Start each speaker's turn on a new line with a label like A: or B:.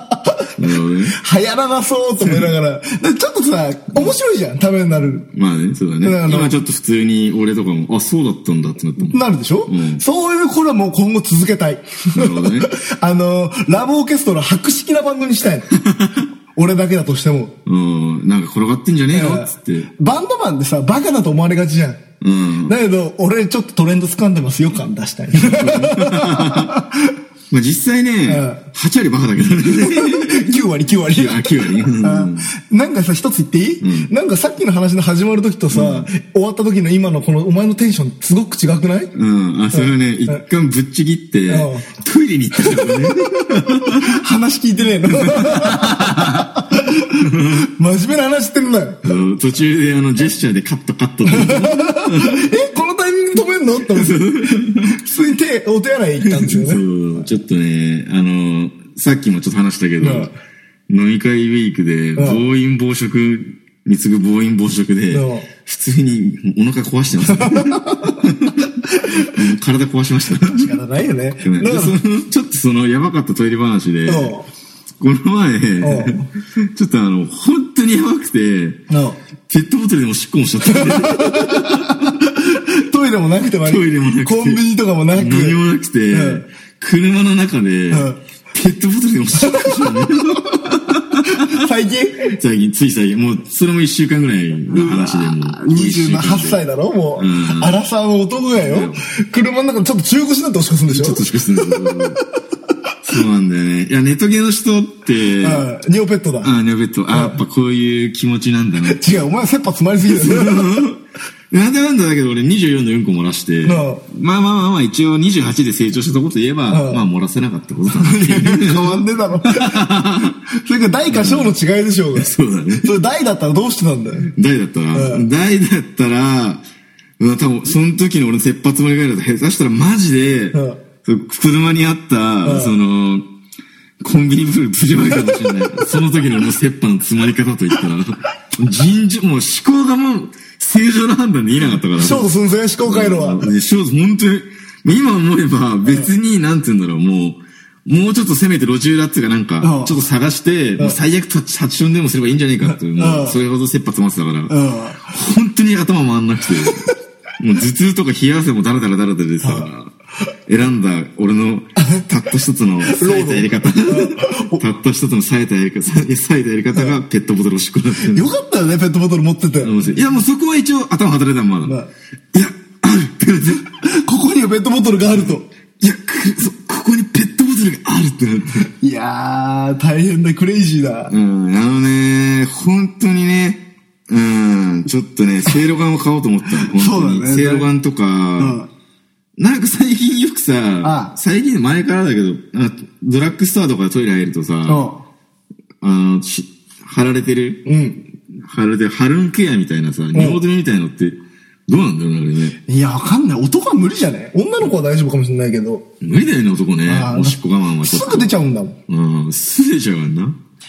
A: るほど ね。
B: 流行らなそうと思いながら。でちょっとさ、面白いじゃん、ためになる。
A: まあね、そうだね。
B: だから
A: 今ちょっと普通に俺とかも、あ、そうだったんだってなったもん。
B: なるでしょ、
A: うん
B: そういうコラムを今後続けたい。
A: なるほどね
B: あの、ラブオーケストラ白式な番組にした いの。俺だけだとしても。
A: うん、なんか転がってんじゃねえのっつって。
B: バンドマンってさ、バカだと思われがちじゃん。
A: うん。
B: だけど、俺ちょっとトレンド掴んでますよ感出したい。
A: まあ実際ね、
B: う
A: 8割バカだけど ね。
B: 9割、9割。
A: 9割。うん
B: なんかさ、一つ言っていい、なんかさっきの話の始まる時とさ、終わった時の今のこのお前のテンションすごく違くない
A: うん。あ、それはね、一回ぶっちぎって
B: うん、
A: トイレに行ったからね。
B: 話聞いてねえ の。真面目な話してるん だよ。
A: うん途中であの、ジェスチャーでカットカットって。
B: え、このタイミングで止めんのって思って。普通に手、お手洗い行ったんですよ
A: そ
B: ね。
A: う、ちょっとね、あの、さっきもちょっと話したけど、
B: うん
A: 飲み会ウィークで、暴飲暴食、に次ぐ暴飲暴食で
B: うん、
A: 普通にお腹 壊してます。もう体壊しました。
B: 仕方ないよね。だか
A: でね
B: ら
A: そのちょっとそのやばかったトイレ話で、
B: うん
A: この前、ちょっとあの、本当にやばくて、
B: うん
A: ペットボトルでもしっこもしちゃった。
B: トイレもなくて悪い
A: トイレもなくて
B: コンビニとかもなく。
A: 何もなくて、
B: うん
A: 車の中で、
B: ん
A: ペットボトルでもしっこもしちゃった。
B: 最近
A: 最近、つい最近、もう、それも一週間ぐらいの話でもう。
B: 28歳
A: だ。
B: だろも
A: うん
B: う、荒さの男がよ。車の中でちょっと中腰になって押しかすんでしょ
A: ちょっとしかすんだけど。そうなんだよね。いや、ネトゲの人って、あ
B: うんニオペットだ。
A: あ、ネオベット、あやっぱこういう気持ちなんだな。
B: 違う、お前切羽詰まりすぎ だよ。
A: なんだかんだだけど俺24のうんこ漏らして、
B: う
A: まあまあまあまあ一応28で成長したとこといえば、
B: うん
A: まあ漏らせなかったことだなっていう。
B: 変わんねえ だろ。それか大か小の違いでしょうが。そ
A: そうだね。
B: れ大だったらどうしてたんだよ。
A: 大だったら、大だったら、うん多分その時の俺の切羽詰まりがいだと下手したらマジで、
B: うん
A: そう車にあった、その、コンビニブルぶちまけたかもし れない。その時の俺の切羽の詰まり方といったら、尋常、もう思考がもう正常な判断できなかったから。
B: ショート寸前思考回路は。
A: で、ショーズ本当に、今思えば別に、なんて言うんだろう、もう、もうちょっとせめて路地裏っていうかなんか、
B: うん
A: ちょっと探して、もう最悪タッチ、タッチションでもすればいいんじゃないかっていう、もう
B: うん
A: それほど切羽詰まってたから、
B: うん。
A: 本当に頭回んなくて、もう頭痛とか冷や汗もダラダラダラダラ出てたから、選んだ俺のたった一つの冴えたやり方、たった一つの冴えたやり方、冴えたやり方がペットボトルおしっこだったんだ
B: よかったよね、ペットボトル持ってて。こ
A: いや、もうそこは一応頭働いたまだ。い
B: ま
A: や
B: あ、
A: あるって感じで
B: こにはペットボトルがあると。
A: いや、くそここにペットボトルがあるってなって。
B: いやー、大変だ、クレイジーだ。
A: うん、あのね、本当にね、うん、ちょっと ね、セイロガンを買おうと思ったの、本当に。
B: そうだね
A: セイロガンとか、
B: ん
A: なんか最近よくさ、
B: ああ
A: 最近前からだけど、なんかドラッグストアとかトイレ入るとさ、
B: う
A: あ
B: ん。
A: の、し貼られてる、
B: うん。
A: 貼られてる、ハルンケアみたいなさ、尿止めみたいのって、どうなんだろうね、あれね。
B: いや、わかんない。男は無理じゃね女の子は大丈夫かもしれないけど。
A: 無理だよね、男ね
B: あ。ー
A: おしっこ我慢はちょっ
B: す
A: と。
B: ぐ出ちゃうんだもん。
A: うん、すぐ出ちゃうからな。